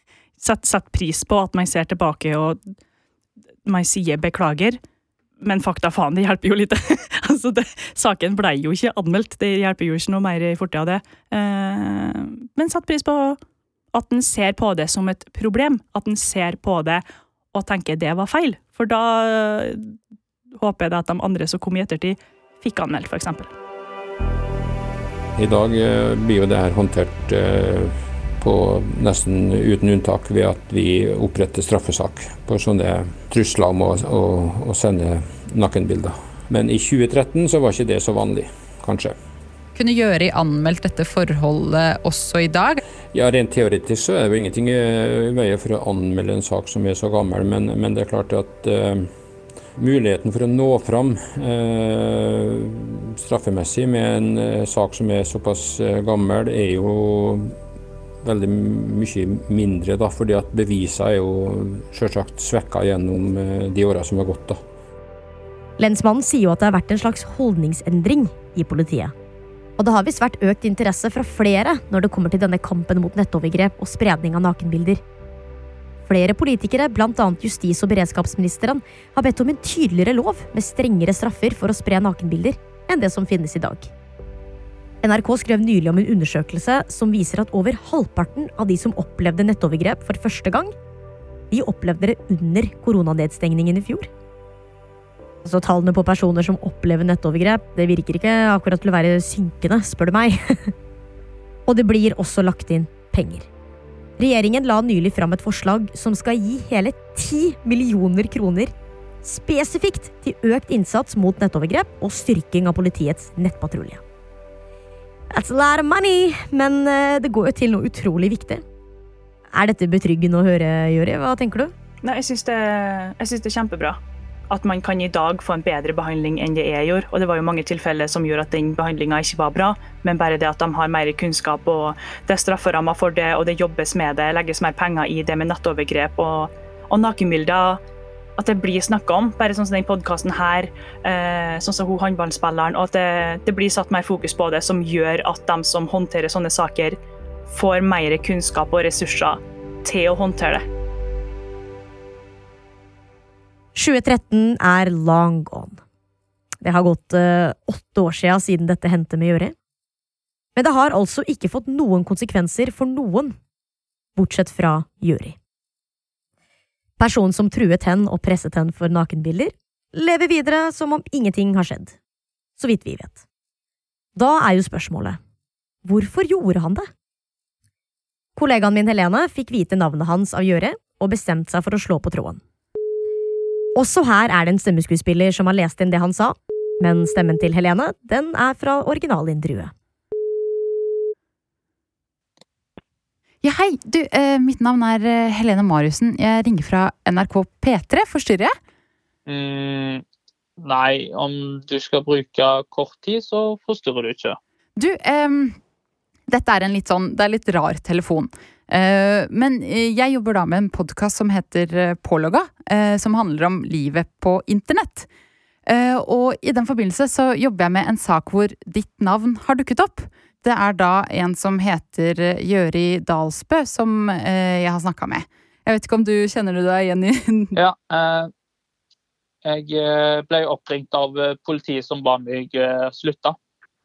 sett, sett pris på at man ser tilbake og man sier beklager. Men fakta faen, det hjelper jo lite. altså det, saken ble jo ikke anmeldt, det hjelper jo ikke noe mer i fortida det. Eh, men satt pris på at en ser på det som et problem. At en ser på det og tenker det var feil. For da øh, håper jeg det at de andre som kom i ettertid, fikk anmeldt, f.eks. I dag eh, blir jo det her håndtert eh, på nesten uten unntak ved at vi oppretter straffesak på sånne trusler om å, å, å sende nakenbilder. Men i 2013 så var ikke det så vanlig, kanskje. Kunne Gjøri anmeldt dette forholdet også i dag? Ja, Rent teoretisk så er det jo ingenting i veien for å anmelde en sak som er så gammel, men, men det er klart at uh, muligheten for å nå fram uh, straffemessig med en uh, sak som er såpass gammel, er jo veldig mye mindre, da, fordi at bevisene er jo selvsagt svekka gjennom de åra som har gått. da. Lensmannen sier jo at det har vært en slags holdningsendring i politiet. Og det har visst vært økt interesse fra flere når det kommer til denne kampen mot nettovergrep og spredning av nakenbilder. Flere politikere, bl.a. justis- og beredskapsministeren, har bedt om en tydeligere lov med strengere straffer for å spre nakenbilder enn det som finnes i dag. NRK skrev nylig om en undersøkelse som viser at over halvparten av de som opplevde nettovergrep for første gang, de opplevde det under koronanedstengningen i fjor. Altså, tallene på personer som opplever nettovergrep, det virker ikke akkurat til å være synkende, spør du meg. og det blir også lagt inn penger. Regjeringen la nylig fram et forslag som skal gi hele 10 millioner kroner spesifikt til økt innsats mot nettovergrep og styrking av politiets nettpatrulje. That's a lot of money, men eh, det går jo til noe utrolig viktig. Er dette betryggende å høre, Juri? Hva tenker du? Nei, jeg syns det, det, er kjempebra at man kan i dag få en bedre behandling enn det jeg gjorde. Og det var jo mange tilfeller som gjorde at den behandlinga ikke var bra, men bare det at de har mer kunnskap, og det er strafferammer for det, og det jobbes med det, legges mer penger i det med nettovergrep og, og nakenbilder. At det blir snakka om, bare sånn som den podkasten her, eh, sånn som hun håndballspilleren, og at det, det blir satt mer fokus på det, som gjør at de som håndterer sånne saker, får mer kunnskap og ressurser til å håndtere det. 2013 er long gone. Det har gått uh, åtte år siden, siden dette hendte med Jøri. Men det har altså ikke fått noen konsekvenser for noen, bortsett fra Jøri. Personen som truet henne og presset henne for nakenbilder, lever videre som om ingenting har skjedd, så vidt vi vet. Da er jo spørsmålet, hvorfor gjorde han det? Kollegaen min Helene fikk vite navnet hans av Gjøri og bestemte seg for å slå på tråden. Også her er det en stemmeskuespiller som har lest inn det han sa, men stemmen til Helene den er fra originalintervjuet. Ja, hei. Du, eh, mitt navn er eh, Helene Mariussen. Jeg ringer fra NRK P3. Forstyrrer jeg? Mm, nei, om du skal bruke kort tid, så forstyrrer du ikke. Du, eh, dette er en litt sånn Det er litt rar telefon. Eh, men eh, jeg jobber da med en podkast som heter eh, Pålogga, som handler om livet på internett. Og i den forbindelse så jobber jeg med en sak hvor ditt navn har dukket opp. Det er da en som heter Gjøri Dalsbø, som jeg har snakka med. Jeg vet ikke om du kjenner du deg igjen i Ja. jeg ble oppringt av politiet som ba meg slutte.